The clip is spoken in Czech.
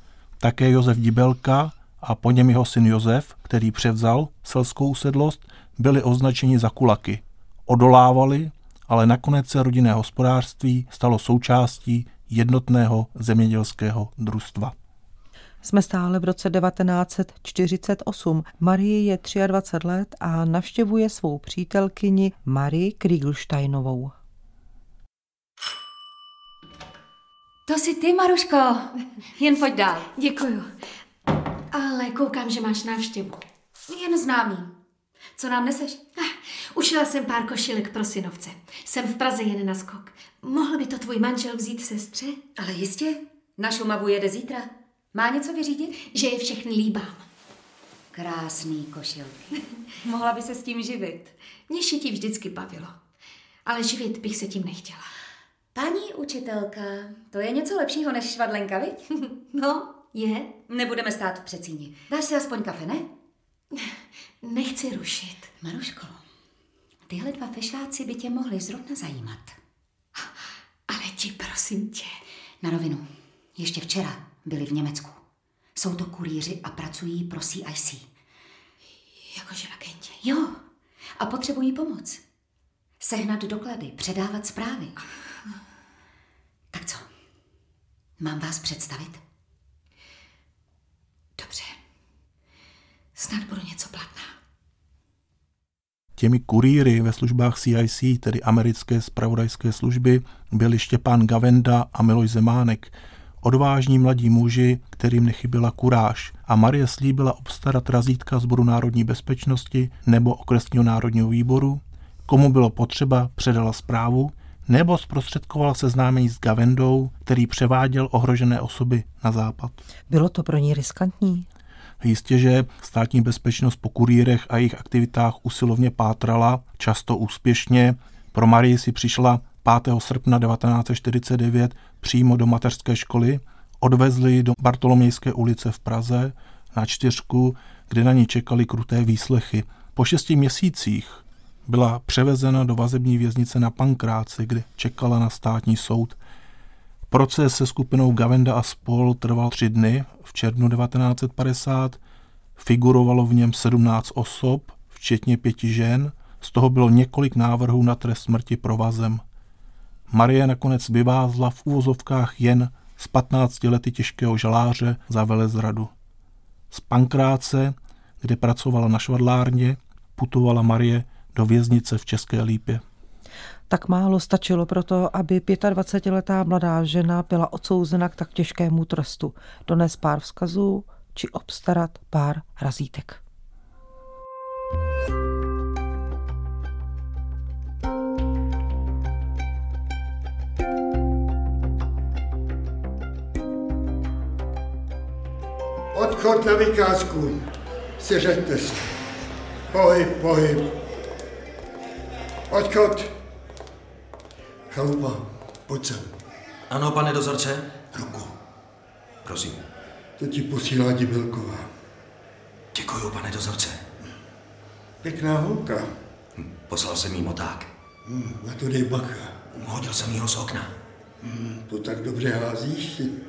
Také Josef Dibelka a po něm jeho syn Josef, který převzal selskou usedlost, byli označeni za kulaky. Odolávali, ale nakonec se rodinné hospodářství stalo součástí jednotného zemědělského družstva. Jsme stále v roce 1948. Marie je 23 let a navštěvuje svou přítelkyni Marie Kriegelsteinovou. To jsi ty, Maruško. Jen pojď dál. Děkuju. Ale koukám, že máš návštěvu. Jen známý. Co nám neseš? Ah, ušila jsem pár košilek pro synovce. Jsem v Praze jen na skok. Mohl by to tvůj manžel vzít sestře? Ale jistě. Na Šumavu jede zítra. Má něco vyřídit? Že je všechny líbám. Krásný košilky. Mohla by se s tím živit. Mě šití vždycky bavilo. Ale živit bych se tím nechtěla. Paní učitelka, to je něco lepšího než švadlenka, viď? no, je. Nebudeme stát v přecíni. Dáš si aspoň kafe, ne? Nechci rušit. Maruško, tyhle dva fešáci by tě mohli zrovna zajímat. Ale ti, prosím tě. Na rovinu, ještě včera byli v Německu. Jsou to kurýři a pracují pro CIC. Jakože agenti. Jo, a potřebují pomoc. Sehnat doklady, předávat zprávy. Tak co? Mám vás představit? Dobře. Snad budu něco platná. Těmi kurýry ve službách CIC, tedy americké spravodajské služby, byli Štěpán Gavenda a Miloš Zemánek, odvážní mladí muži, kterým nechyběla kuráž a Marie slíbila obstarat razítka Zboru národní bezpečnosti nebo okresního národního výboru, komu bylo potřeba, předala zprávu, nebo zprostředkoval seznámení s Gavendou, který převáděl ohrožené osoby na západ. Bylo to pro ní riskantní? Jistě, že státní bezpečnost po kurírech a jejich aktivitách usilovně pátrala, často úspěšně. Pro Marii si přišla 5. srpna 1949 přímo do mateřské školy, odvezli do Bartolomějské ulice v Praze na čtyřku, kde na ní čekali kruté výslechy. Po šesti měsících byla převezena do vazební věznice na Pankráci, kde čekala na státní soud. Proces se skupinou Gavenda a spol trval tři dny v červnu 1950. Figurovalo v něm 17 osob, včetně pěti žen, z toho bylo několik návrhů na trest smrti provazem. Marie nakonec vyvázla v úvozovkách jen z 15 lety těžkého žaláře za velezradu. Z Pankráce, kde pracovala na švadlárně, putovala Marie do věznice v České Lípě. Tak málo stačilo pro to, aby 25-letá mladá žena byla odsouzena k tak těžkému trestu. Dones pár vzkazů či obstarat pár razítek. Odchod na vykázku. Seřaďte se. Pohyb, pohyb. Odchod. Chalupa, pojď sem. Ano, pane dozorce? Ruku. Prosím. To ti posílá Dibelková. Děkuju, pane dozorce. Pěkná holka. Hm, Poslal jsem jí moták. Hm, na to dej bacha. Hodil jsem jí ho z okna. Hm, to tak dobře házíš.